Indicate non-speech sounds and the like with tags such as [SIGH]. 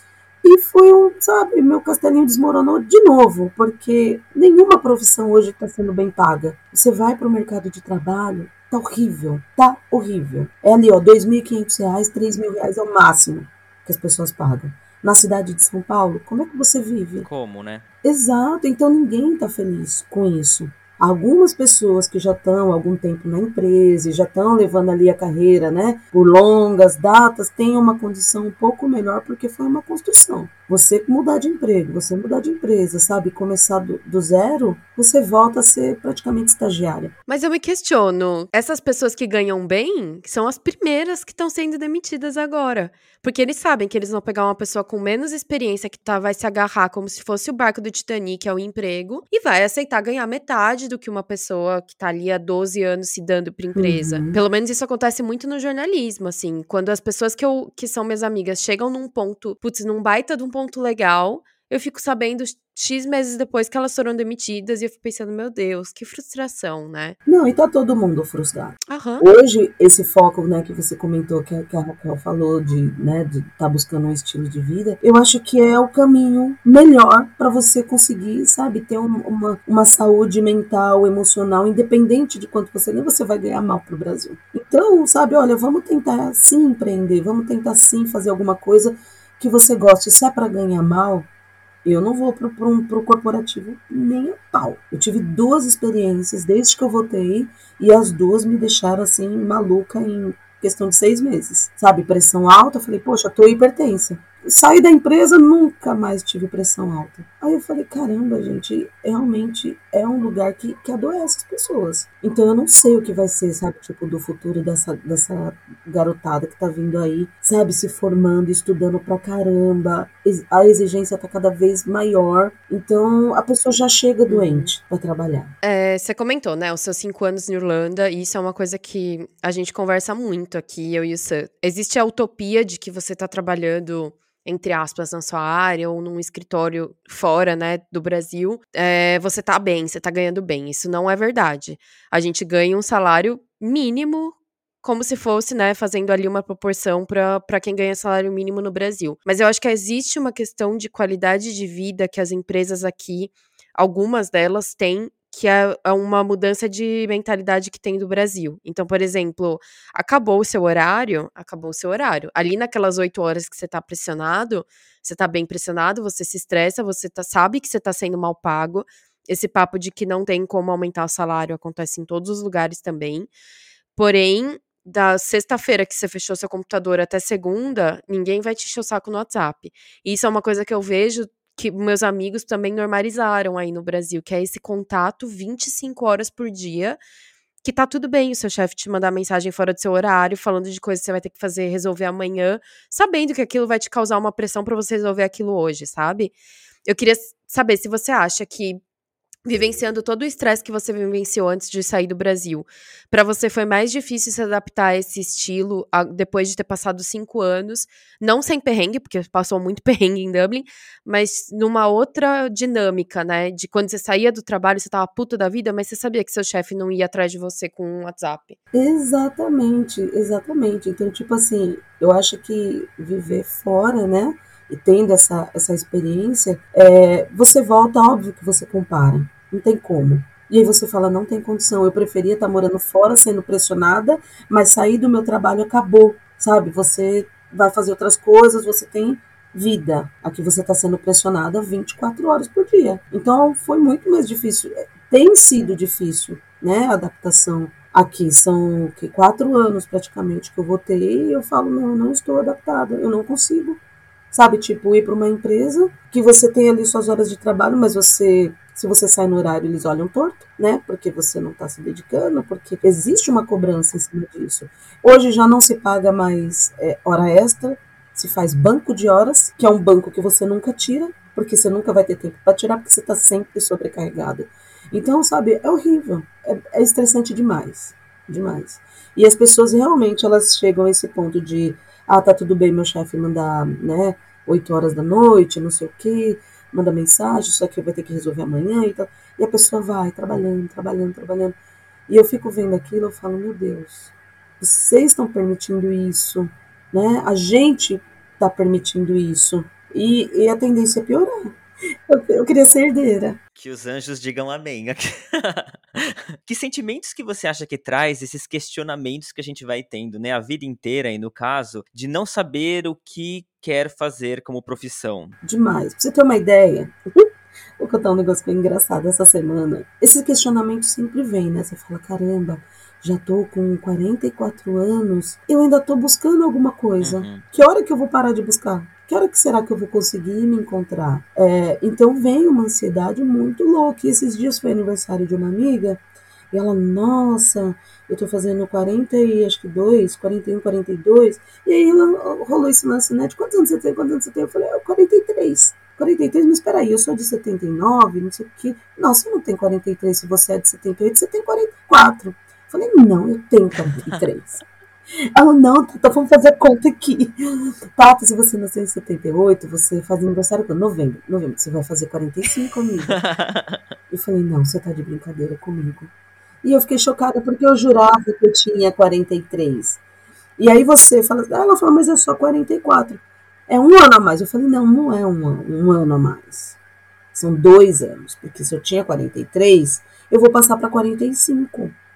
E foi um, sabe, meu castelinho desmoronou de novo, porque nenhuma profissão hoje está sendo bem paga. Você vai para o mercado de trabalho, tá horrível, tá horrível. É ali, ó, R$ 2.500, R$ mil reais é o máximo que as pessoas pagam na cidade de São Paulo, como é que você vive? Como, né? Exato, então ninguém está feliz com isso. Algumas pessoas que já estão algum tempo na empresa e já estão levando ali a carreira, né, por longas datas, têm uma condição um pouco melhor porque foi uma construção. Você mudar de emprego, você mudar de empresa, sabe, começar do, do zero, você volta a ser praticamente estagiária. Mas eu me questiono, essas pessoas que ganham bem são as primeiras que estão sendo demitidas agora. Porque eles sabem que eles vão pegar uma pessoa com menos experiência que tá, vai se agarrar como se fosse o barco do Titanic ao emprego e vai aceitar ganhar metade do que uma pessoa que tá ali há 12 anos se dando pra empresa. Uhum. Pelo menos isso acontece muito no jornalismo, assim. Quando as pessoas que, eu, que são minhas amigas chegam num ponto, putz, num baita de um ponto legal, eu fico sabendo X meses depois que elas foram demitidas e eu fico pensando, meu Deus, que frustração, né? Não, e tá todo mundo frustrado. Uhum. Hoje, esse foco, né, que você comentou, que a, que a Raquel falou de, né, de tá buscando um estilo de vida, eu acho que é o caminho melhor para você conseguir, sabe, ter um, uma, uma saúde mental, emocional, independente de quanto você nem você vai ganhar mal pro Brasil. Então, sabe, olha, vamos tentar sim empreender, vamos tentar sim fazer alguma coisa que você goste. Se é para ganhar mal, eu não vou pro, pro, pro corporativo nem a pau. Eu tive duas experiências desde que eu voltei e as duas me deixaram assim maluca em questão de seis meses. Sabe, pressão alta, eu falei, poxa, tô hipertensa saí da empresa, nunca mais tive pressão alta. Aí eu falei, caramba, gente, realmente é um lugar que, que adoece as pessoas. Então eu não sei o que vai ser, sabe, tipo, do futuro dessa, dessa garotada que tá vindo aí, sabe, se formando, estudando pra caramba. A exigência tá cada vez maior. Então a pessoa já chega uhum. doente para trabalhar. É, você comentou, né, os seus cinco anos em Irlanda, e isso é uma coisa que a gente conversa muito aqui, eu e o Sam. Existe a utopia de que você tá trabalhando entre aspas, na sua área ou num escritório fora, né, do Brasil, é, você tá bem, você tá ganhando bem. Isso não é verdade. A gente ganha um salário mínimo como se fosse, né, fazendo ali uma proporção para quem ganha salário mínimo no Brasil. Mas eu acho que existe uma questão de qualidade de vida que as empresas aqui, algumas delas têm que é, é uma mudança de mentalidade que tem do Brasil. Então, por exemplo, acabou o seu horário, acabou o seu horário. Ali naquelas oito horas que você tá pressionado, você tá bem pressionado, você se estressa, você tá, sabe que você tá sendo mal pago. Esse papo de que não tem como aumentar o salário acontece em todos os lugares também. Porém, da sexta-feira que você fechou seu computador até segunda, ninguém vai te encher o saco no WhatsApp. E isso é uma coisa que eu vejo que meus amigos também normalizaram aí no Brasil, que é esse contato 25 horas por dia, que tá tudo bem o seu chefe te mandar mensagem fora do seu horário, falando de coisas que você vai ter que fazer, resolver amanhã, sabendo que aquilo vai te causar uma pressão para você resolver aquilo hoje, sabe? Eu queria saber se você acha que vivenciando todo o estresse que você vivenciou antes de sair do Brasil, para você foi mais difícil se adaptar a esse estilo a, depois de ter passado cinco anos, não sem perrengue, porque passou muito [LAUGHS] perrengue em Dublin, mas numa outra dinâmica, né? De quando você saía do trabalho, você tava puta da vida, mas você sabia que seu chefe não ia atrás de você com um WhatsApp. Exatamente, exatamente. Então, tipo assim, eu acho que viver fora, né? E tendo essa, essa experiência, é, você volta, óbvio que você compara, não tem como. E aí você fala, não tem condição, eu preferia estar morando fora, sendo pressionada, mas sair do meu trabalho acabou, sabe? Você vai fazer outras coisas, você tem vida. Aqui você está sendo pressionada 24 horas por dia. Então foi muito mais difícil. Tem sido difícil, né? A adaptação aqui. São que, quatro anos praticamente que eu voltei e eu falo, não, não estou adaptada, eu não consigo sabe? Tipo, ir para uma empresa que você tem ali suas horas de trabalho, mas você, se você sai no horário, eles olham torto, né? Porque você não está se dedicando, porque existe uma cobrança em cima disso. Hoje já não se paga mais é, hora extra, se faz banco de horas, que é um banco que você nunca tira, porque você nunca vai ter tempo para tirar, porque você está sempre sobrecarregado. Então, sabe, é horrível, é, é estressante demais, demais. E as pessoas realmente elas chegam a esse ponto de ah, tá tudo bem meu chefe mandar, né, 8 horas da noite, não sei o quê, manda mensagem, isso aqui vai ter que resolver amanhã e tal. E a pessoa vai trabalhando, trabalhando, trabalhando. E eu fico vendo aquilo, eu falo, meu Deus, vocês estão permitindo isso, né? A gente está permitindo isso. E, e a tendência é piorar. Eu, eu queria ser herdeira. Que os anjos digam amém. [LAUGHS] que sentimentos que você acha que traz esses questionamentos que a gente vai tendo, né, a vida inteira, e no caso, de não saber o que quer fazer como profissão? Demais. Pra você ter uma ideia, vou contar um negócio foi engraçado essa semana. Esse questionamento sempre vem, né? Você fala, caramba, já tô com 44 anos, eu ainda tô buscando alguma coisa. Uhum. Que hora que eu vou parar de buscar? Que hora que será que eu vou conseguir me encontrar? É, então vem uma ansiedade muito louca. E esses dias foi aniversário de uma amiga, e ela, nossa, eu tô fazendo 40 e acho que 2, 41, 42. E aí ela rolou esse lance, né? De quantos anos você tem? Quantos anos você tem? Eu falei, ah, 43. 43, mas espera aí, eu sou de 79, não sei o quê. Não, você não tem 43, se você é de 78, você tem 44. Eu falei, não, eu tenho 43. Ela, não, Tata, vamos fazer a conta aqui. Tata, se você nasceu em 78, você faz aniversário quando? Novembro. Novembro, você vai fazer 45 comigo. [LAUGHS] eu falei, não, você tá de brincadeira comigo. E eu fiquei chocada porque eu jurava que eu tinha 43. E aí você fala, ela falou, mas é só 44. É um ano a mais. Eu falei, não, não é um, um ano a mais. São dois anos. Porque se eu tinha 43, eu vou passar para 45.